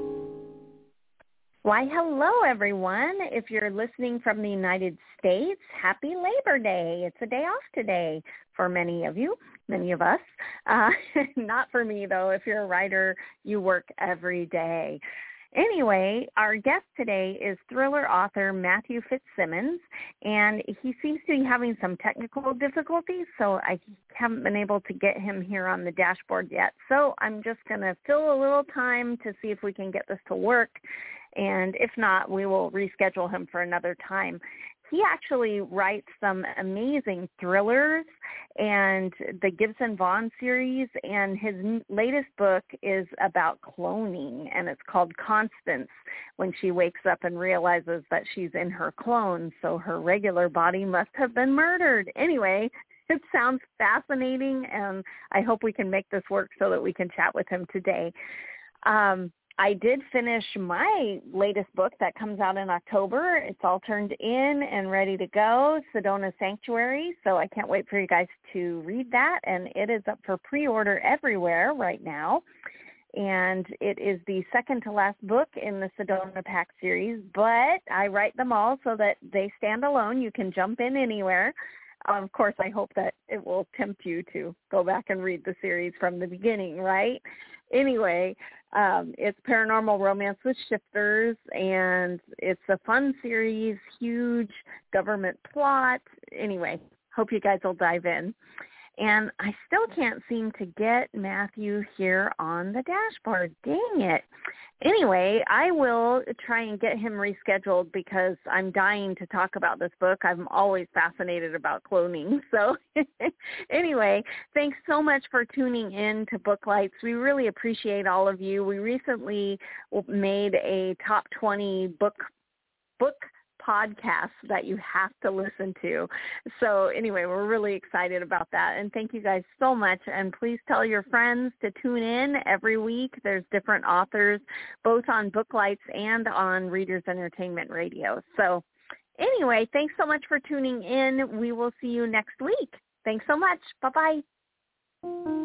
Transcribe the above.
Why, hello everyone. If you're listening from the United States, happy Labor Day. It's a day off today for many of you, many of us. Uh, not for me though. If you're a writer, you work every day. Anyway, our guest today is thriller author Matthew FitzSimmons, and he seems to be having some technical difficulties, so I haven't been able to get him here on the dashboard yet. So I'm just going to fill a little time to see if we can get this to work, and if not, we will reschedule him for another time he actually writes some amazing thrillers and the Gibson Vaughn series and his latest book is about cloning and it's called Constance when she wakes up and realizes that she's in her clone so her regular body must have been murdered. Anyway, it sounds fascinating and I hope we can make this work so that we can chat with him today. Um, I did finish my latest book that comes out in October. It's all turned in and ready to go, Sedona Sanctuary. So I can't wait for you guys to read that. And it is up for pre-order everywhere right now. And it is the second to last book in the Sedona Pack series, but I write them all so that they stand alone. You can jump in anywhere. Um, of course, I hope that it will tempt you to go back and read the series from the beginning, right? Anyway, um, it's paranormal romance with shifters, and it's a fun series, huge government plot. Anyway, hope you guys will dive in. And I still can't seem to get Matthew here on the dashboard. Dang it. Anyway, I will try and get him rescheduled because I'm dying to talk about this book. I'm always fascinated about cloning. So anyway, thanks so much for tuning in to Booklights. We really appreciate all of you. We recently made a top 20 book book podcasts that you have to listen to. So anyway, we're really excited about that. And thank you guys so much. And please tell your friends to tune in every week. There's different authors both on Booklights and on Readers Entertainment Radio. So anyway, thanks so much for tuning in. We will see you next week. Thanks so much. Bye-bye.